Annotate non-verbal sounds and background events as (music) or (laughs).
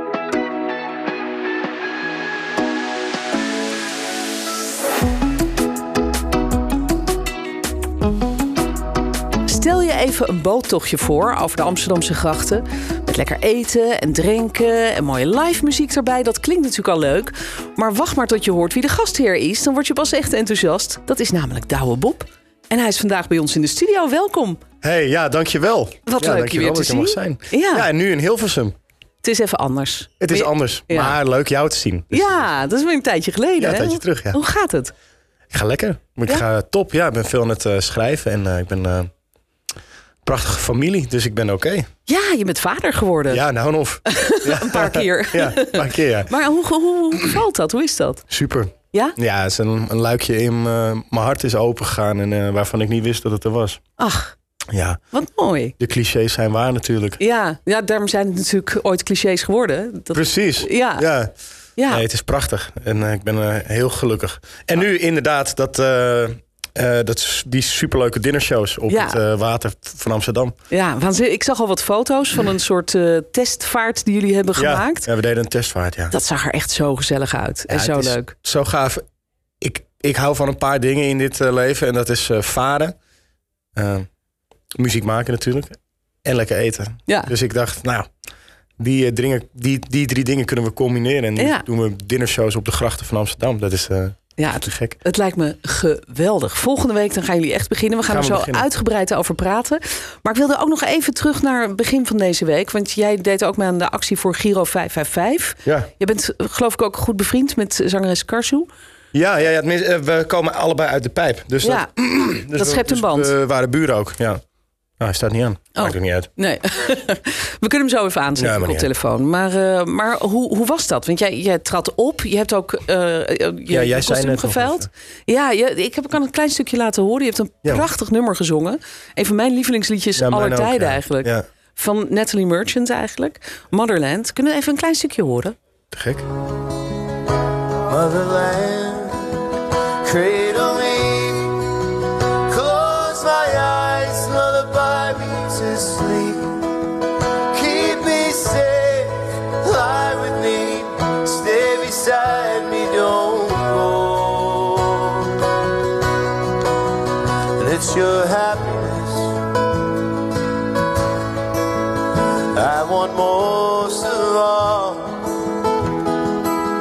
Stel je even een boottochtje voor over de Amsterdamse grachten. Met lekker eten en drinken en mooie live muziek erbij. Dat klinkt natuurlijk al leuk. Maar wacht maar tot je hoort wie de gastheer is. Dan word je pas echt enthousiast. Dat is namelijk Douwe Bob. En hij is vandaag bij ons in de studio. Welkom. Hey, ja, dankjewel. Wat ja, leuk je dankjewel weer te dat je mag zien. zijn. Ja. Ja. en nu in Hilversum. Het is even anders. Het is Maar- anders, ja. maar leuk jou te zien. Dus Ja, dat is weer een tijdje geleden. Ja, een hè? tijdje terug, ja. Hoe gaat het? Ik ga lekker. Ik Ja? ga top. Ja, ik ben veel aan het eh, schrijven en eh, ik ben eh, een prachtige familie, dus ik ben oké. Ja, je bent vader geworden. Ja, nou en (laughs) of. Een paar (laughs) keer. Ja, een paar keer, ja. Maar hoe, hoe, hoe valt dat? Hoe is dat? Super. Ja? Ja, het is een, een luikje in eh, mijn hart is opengegaan en eh, waarvan ik niet wist dat het er was. Ach, Ja, wat mooi. de clichés zijn waar natuurlijk. Ja, ja daarom zijn het natuurlijk ooit clichés geworden. Dat, Precies. Ja. ja. ja. Nee, het is prachtig. En eh, ik ben eh, heel gelukkig. En nu inderdaad dat, eh, eh, dat, s- die superleuke dinnershows op Ja. het eh, water van Amsterdam. Ja, waanzin- ik zag al wat foto's van een soort eh, testvaart die jullie hebben Ja, gemaakt. Ja, we deden een testvaart, ja. Dat zag er echt zo gezellig uit en Ja, zo het is leuk. Zo gaaf. Ik, ik hou van een paar dingen in dit eh, leven. En dat is eh, varen. eh, muziek maken natuurlijk. En lekker eten. Ja. Dus ik dacht, nou, die, eh, dringen, die, die drie dingen kunnen we combineren. En nu Ja. doen we dinnershows op de grachten van Amsterdam. Dat is eh, Ja, het, te gek. het lijkt me geweldig. Volgende week dan gaan jullie echt beginnen. We gaan, Gaan er we zo beginnen. uitgebreid over praten. Maar ik wilde ook nog even terug naar het begin van deze week. Want jij deed ook mee aan de actie voor Giro 555. Ja. Je bent eh, geloof ik ook goed bevriend met zangeres Karsu. Ja, ja, ja tenminste, eh, we komen allebei uit de pijp. Dus dat, Ja, dus dat we- schept dus een band. Oh, We waren buren ook, ja. Nou, hij staat niet aan. Maakt ook niet uit. nee. (laughs) We kunnen hem zo even Ja, aanzetten maar op niet telefoon. Maar, eh, maar hoe, hoe was dat? Want jij, jij trad op. Je hebt ook eh, eh, je, Ja, jij je zei kostuum net nog geveild. Ja, je, ik heb ik kan een klein stukje laten horen. Je hebt een Ja. prachtig nummer gezongen. Een van mijn lievelingsliedjes Ja, aller mijne ook, tijden ja. eigenlijk. Ja, Van Natalie Merchant eigenlijk. Motherland. Kunnen we even een klein stukje horen? te gek. Motherland, cradle me. Close my eyes, lullaby me to sleep. Keep me safe, lie with me, stay beside me, don't go. And it's your happiness. I want most of all.